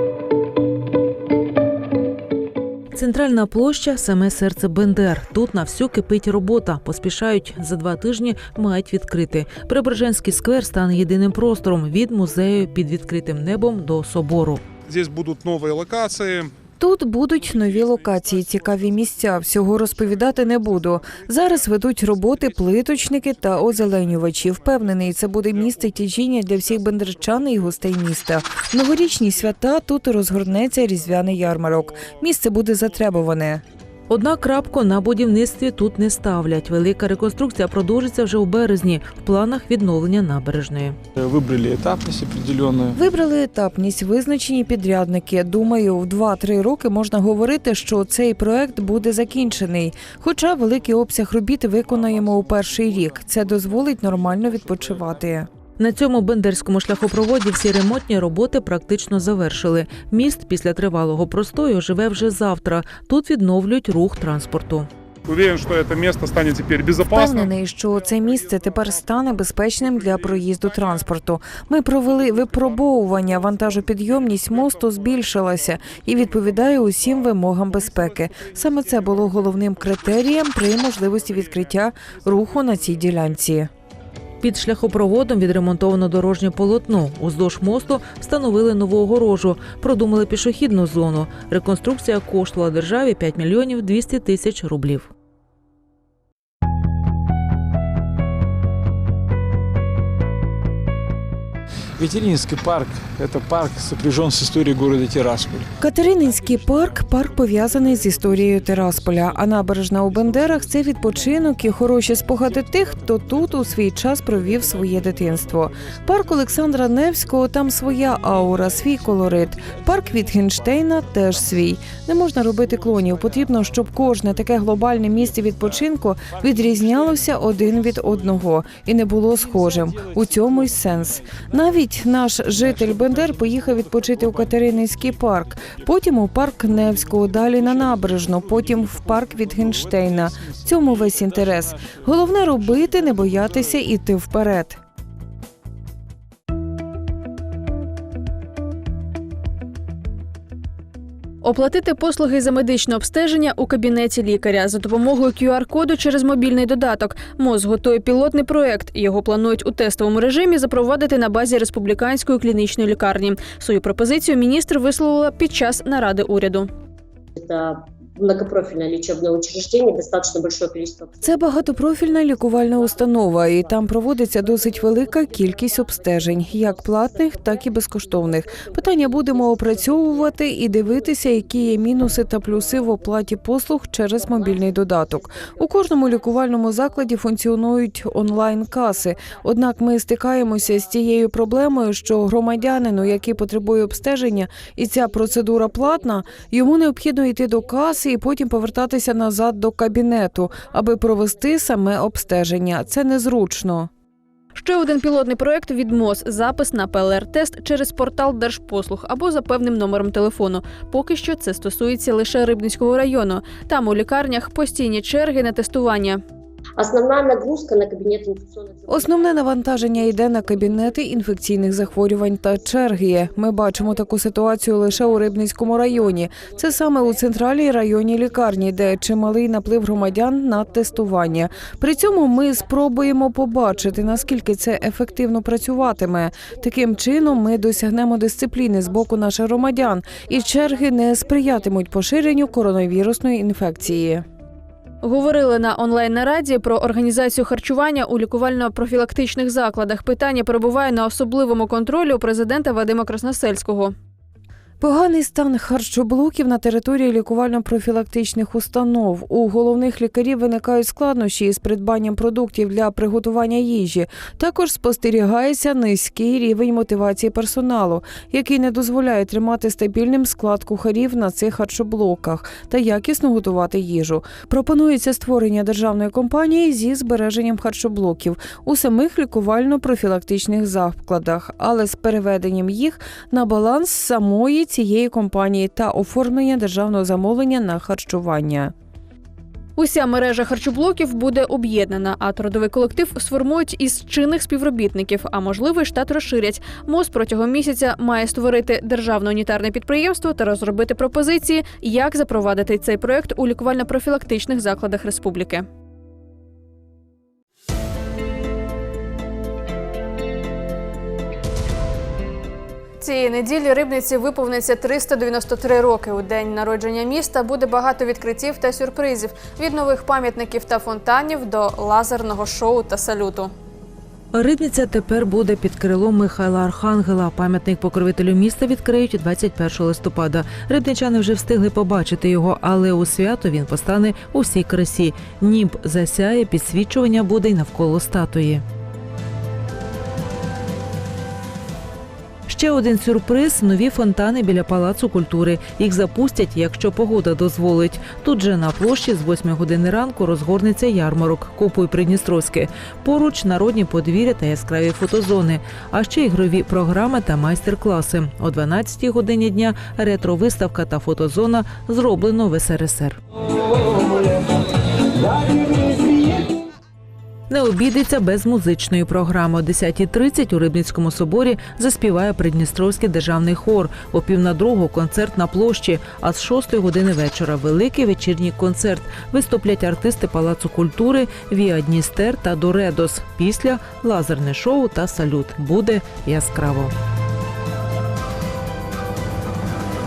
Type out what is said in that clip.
Центральна площа саме серце Бендер. Тут на всю кипить робота. Поспішають за два тижні, мають відкрити. Преображенський сквер стане єдиним простором від музею під відкритим небом до собору. Здесь будут новые локации. Тут будуть нові локації, цікаві місця. Всього розповідати не буду. Зараз ведуть роботи плиточники та озеленювачі. Впевнений, це буде місце тяжіння для всіх бендерчан і гостей міста. Новорічні свята тут розгорнеться різдвяний ярмарок. Місце буде затребуване. Однак крапку на будівництві тут не ставлять. Велика реконструкція продовжиться вже у березні в планах відновлення набережної. Выбрали этапность определенную. Вибрали етапність, визначені підрядники. Думаю, в 2-3 роки можна говорити, що цей проект буде закінчений. Хоча великий обсяг робіт виконаємо у перший рік. Це дозволить нормально відпочивати. На цьому бендерському шляхопроводі всі ремонтні роботи практично завершили. Міст після тривалого простою живе вже завтра. Тут відновлюють рух транспорту. Уверен, что это место станет теперь безопасным. Впевнений, що це місце тепер стане безпечним для проїзду транспорту. Ми провели випробовування. Вантажопідйомність мосту збільшилася і відповідає усім вимогам безпеки. Саме це було головним критерієм при можливості відкриття руху на цій ділянці. Під шляхопроводом відремонтовано дорожнє полотно. Уздовж мосту встановили нову огорожу, продумали пішохідну зону. Реконструкція коштувала державі 5 мільйонів 200 тисяч рублів. Катерининский парк – это парк, сопряжен с историей города Тирасполь. Катерининський парк парк пов'язаний з історією Тирасполя. А набережна у Бендерах це відпочинок і хороші спогади тих, хто тут у свій час провів своє дитинство. Парк Олександра Невського там своя аура, свій колорит. Парк Вітгенштейна теж свій. Не можна робити клонів. Потрібно, щоб кожне таке глобальне місце відпочинку відрізнялося один від одного і не було схожим. У цьому й сенс. Навіть наш житель Бендер поїхав відпочити у Катерининський парк, потім у парк Невського, далі на набережну, потім в парк Вітгенштейна. В цьому весь інтерес. Головне робити, не боятися іти вперед. Оплатити послуги за медичне обстеження у кабінеті лікаря за допомогою QR-коду через мобільний додаток. МОЗ готує пілотний проект. Його планують у тестовому режимі запровадити на базі республіканської клінічної лікарні. Свою пропозицію міністр висловила під час наради уряду. Это многопрофильное лечебное учреждение, достаточно большое количество Це багатопрофільна лікувальна установа, і там проводиться досить велика кількість обстежень, як платних, так і безкоштовних. Питання будемо опрацьовувати і дивитися, які є мінуси та плюси в оплаті послуг через мобільний додаток. У кожному лікувальному закладі функціонують онлайн-каси. Однак ми стикаємося з тією проблемою, що громадянину, який потребує обстеження, і ця процедура платна, йому необхідно йти до каси і потім повертатися назад до кабінету, аби провести саме обстеження. Це незручно. Ще один пілотний проект від МОЗ запис на ПЛР-тест через портал Держпослуг або за певним номером телефону. Поки що це стосується лише Рибницького району. Там у лікарнях постійні черги на тестування. Основная нагрузка на кабинет инфекционных Основне навантаження йде на кабінети інфекційних захворювань та черги. Ми бачимо таку ситуацію лише у Рибницькому районі. Це саме у центральній районній лікарні, де чималий наплив громадян на тестування. При цьому ми спробуємо побачити, наскільки це ефективно працюватиме. Таким чином ми досягнемо дисципліни з боку наших громадян, і черги не сприятимуть поширенню коронавірусної інфекції. Говорили на онлайн нараді про організацію харчування у лікувально-профілактичних закладах. Питання перебуває на особливому контролі президента Вадима Красносельського. Поганий стан харчоблоків на території лікувально-профілактичних установ. У головних лікарів виникають складнощі із придбанням продуктів для приготування їжі. Також спостерігається низький рівень мотивації персоналу, який не дозволяє тримати стабільним склад кухарів на цих харчоблоках та якісно готувати їжу. Пропонується створення державної компанії зі збереженням харчоблоків у самих лікувально-профілактичних закладах, але з переведенням їх на баланс самої цієї компанії та оформлення державного замовлення на харчування. Уся мережа харчоблоків буде об'єднана, а трудовий колектив сформують із чинних співробітників, а можливо, штат розширять. МОЗ протягом місяця має створити державне унітарне підприємство та розробити пропозиції, як запровадити цей проект у лікувально-профілактичних закладах республіки. Цієї неділі рибниці виповниться 393 роки. У день народження міста буде багато відкриттів та сюрпризів від нових пам'ятників та фонтанів до лазерного шоу та салюту. Рибниця тепер буде під крилом Михайла Архангела. Пам'ятник покровителю міста відкриють 21 листопада. Рибничани вже встигли побачити його, але у свято він постане у всій красі. Німб засяє, підсвічування буде й навколо статуї. Ще один сюрприз нові фонтани біля палацу культури. Їх запустять, якщо погода дозволить. Тут же на площі з 8 години ранку розгорнеться ярмарок Купуй Придністровське. Поруч народні подвір'я та яскраві фотозони, а ще ігрові програми та майстер-класи. О 12 годині дня ретро-виставка та фотозона зроблено в СРСР. Не обійдеться без музичної програми. О 10.30 у Рибницькому соборі заспіває Придністровський державний хор. О пів на другу концерт на площі. А з 6 години вечора великий вечірній концерт. Виступлять артисти Палацу культури Віа Дністер та Доредос. Після лазерне шоу та салют. Буде яскраво.